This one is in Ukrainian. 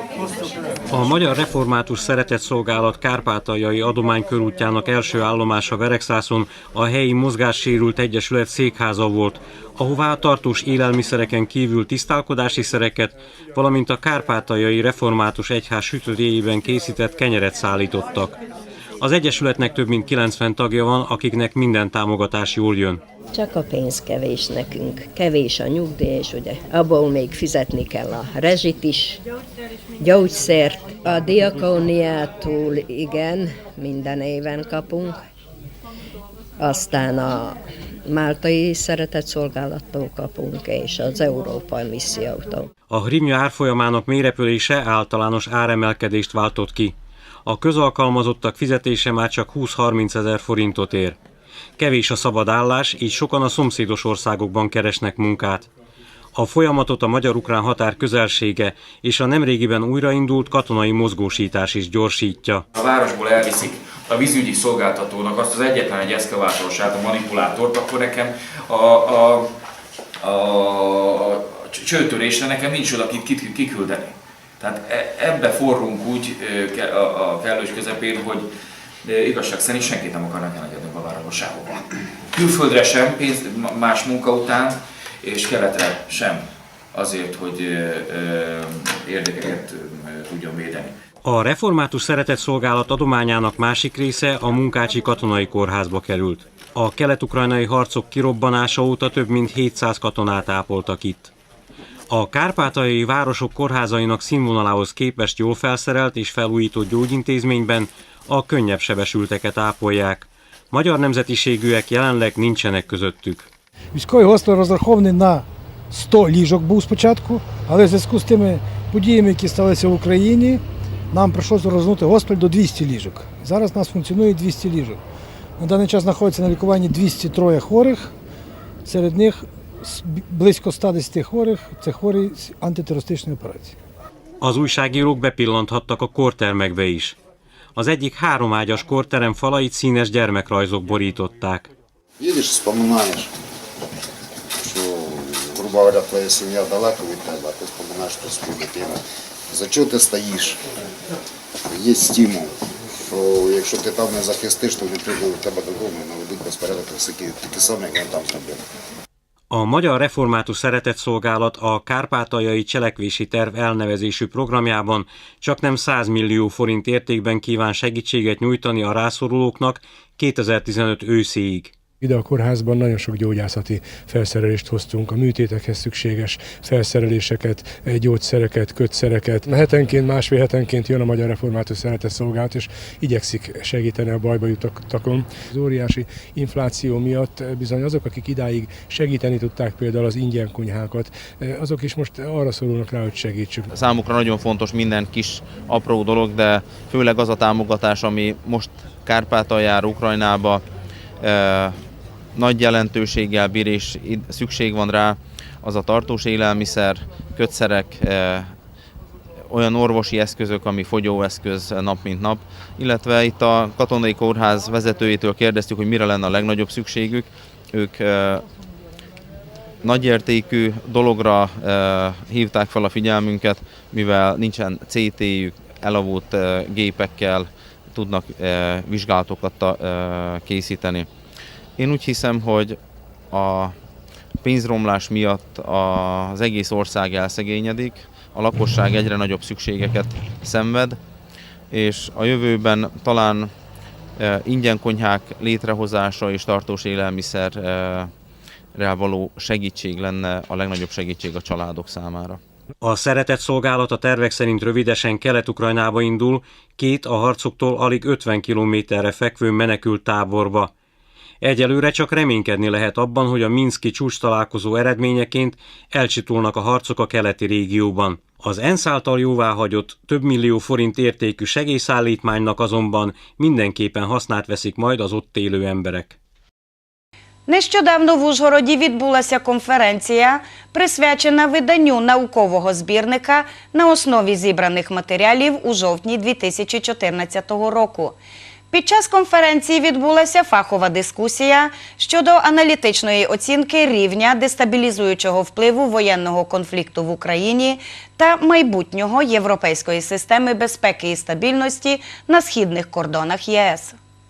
hoztuk. A Magyar Református Szeretetszolgálat Kárpátaljai adománykörútjának első állomása Veregszászon a helyi mozgássérült egyesület székháza volt, ahová tartós élelmiszereken kívül tisztálkodási szereket, valamint a Kárpátaljai Református Egyház sütödéjében készített kenyeret szállítottak. Az Egyesületnek több mint 90 tagja van, akiknek minden támogatás jól jön. Csak a pénz kevés nekünk. Kevés a nyugdíj, és ugye abból még fizetni kell a rezsit is, gyógyszert. A diakóniától igen, minden éven kapunk. Aztán a Máltai Szeretetszolgálattól kapunk, és az Európai Missziótól. A hrimja árfolyamának mélyrepülése általános áremelkedést váltott ki. A közalkalmazottak fizetése már csak 20-30 ezer forintot ér. Kevés a szabad állás, így sokan a szomszédos országokban keresnek munkát. A folyamatot a magyar-ukrán határ közelsége és a nemrégiben újraindult katonai mozgósítás is gyorsítja. A városból elviszik a vízügyi szolgáltatónak azt az egyetlen egy eszkavátorosát, a manipulátort, akkor nekem a, a, a, a csőtörésre nekem nincs oda kit, kit kiküldeni. Tehát e- ebbe forrunk úgy a, kellős közepén, hogy igazság szerint senkit nem akarnak elengedni Bavárába sehova. Külföldre sem, pénz, más munka után, és keletre sem azért, hogy érdekeket tudjon védeni. A református szeretett szolgálat adományának másik része a Munkácsi Katonai Kórházba került. A kelet-ukrajnai harcok kirobbanása óta több mint 700 katonát ápoltak itt. A kárpátaljai városok kórházainak színvonalához képest jól felszerelt és felújított gyógyintézményben a könnyebb sebesülteket ápolják. Magyar nemzetiségűek jelenleg nincsenek közöttük. Військовий госпіталь розрахований на 100 ліжок був спочатку, але в зв'язку з тими подіями, які сталися в Україні, нам прийшлося розгорнути госпіталь до 200 ліжок. Зараз у нас функціонує 200 ліжок. На даний час знаходиться на лікуванні 203 хворих, серед них Близько 110 хворих це хворі з антитерористичної операції. Az újságírók bepillanthattak a kortermekbe is. Az egyik háromágyas korterem falait színes gyermekrajzok borították. Їдеш, споминаєш, що, грубо говоря, твоя сім'я далеко від тебе, ти споминаєш про свою дитину. За чого ти стоїш? Є стимул, що якщо ти там не захистиш, то не прийде до тебе додому і наведуть безпорядок такі, такі самі, як вони там зробили. A Magyar Református Szeretett Szolgálat a Kárpátaljai Cselekvési Terv elnevezésű programjában csak nem 100 millió forint értékben kíván segítséget nyújtani a rászorulóknak 2015 őszéig. Ide a kórházban nagyon sok gyógyászati felszerelést hoztunk, a műtétekhez szükséges felszereléseket, eh, gyógyszereket, kötszereket. Hetenként, másfél hetenként jön a Magyar Református Szeretett Szolgálat, és igyekszik segíteni a bajba jutottakon. Az óriási infláció miatt eh, bizony azok, akik idáig segíteni tudták például az ingyen konyhákat, eh, azok is most arra szorulnak rá, hogy segítsük. Számukra nagyon fontos minden kis apró dolog, de főleg az a támogatás, ami most Kárpátaljára, Ukrajnába nagy jelentőséggel bír és szükség van rá, az a tartós élelmiszer, kötszerek, olyan orvosi eszközök, ami fogyóeszköz nap mint nap, illetve itt a katonai kórház vezetőjétől kérdeztük, hogy mire lenne a legnagyobb szükségük. Ők nagyértékű dologra hívták fel a figyelmünket, mivel nincsen CT-jük, elavult gépekkel tudnak e, vizsgálatokat e, készíteni. Én úgy hiszem, hogy a pénzromlás miatt az egész ország elszegényedik, a lakosság egyre nagyobb szükségeket szenved, és a jövőben talán e, ingyen konyhák létrehozása és tartós élelmiszer rá való segítség lenne a legnagyobb segítség a családok számára. A szeretett szolgálat a tervek szerint rövidesen Kelet-Ukrajnába indul, két a harcoktól alig 50 kilométerre fekvő menekült táborba. Egyelőre csak reménykedni lehet abban, hogy a Minszki csúcs találkozó eredményeként elcsitulnak a harcok a keleti régióban. Az ENSZ által jóváhagyott több millió forint értékű segélyszállítmánynak azonban mindenképpen hasznát veszik majd az ott élő emberek. Нещодавно в Ужгороді відбулася конференція, присвячена виданню наукового збірника на основі зібраних матеріалів у жовтні 2014 року. Під час конференції відбулася фахова дискусія щодо аналітичної оцінки рівня дестабілізуючого впливу воєнного конфлікту в Україні та майбутнього європейської системи безпеки і стабільності на східних кордонах ЄС.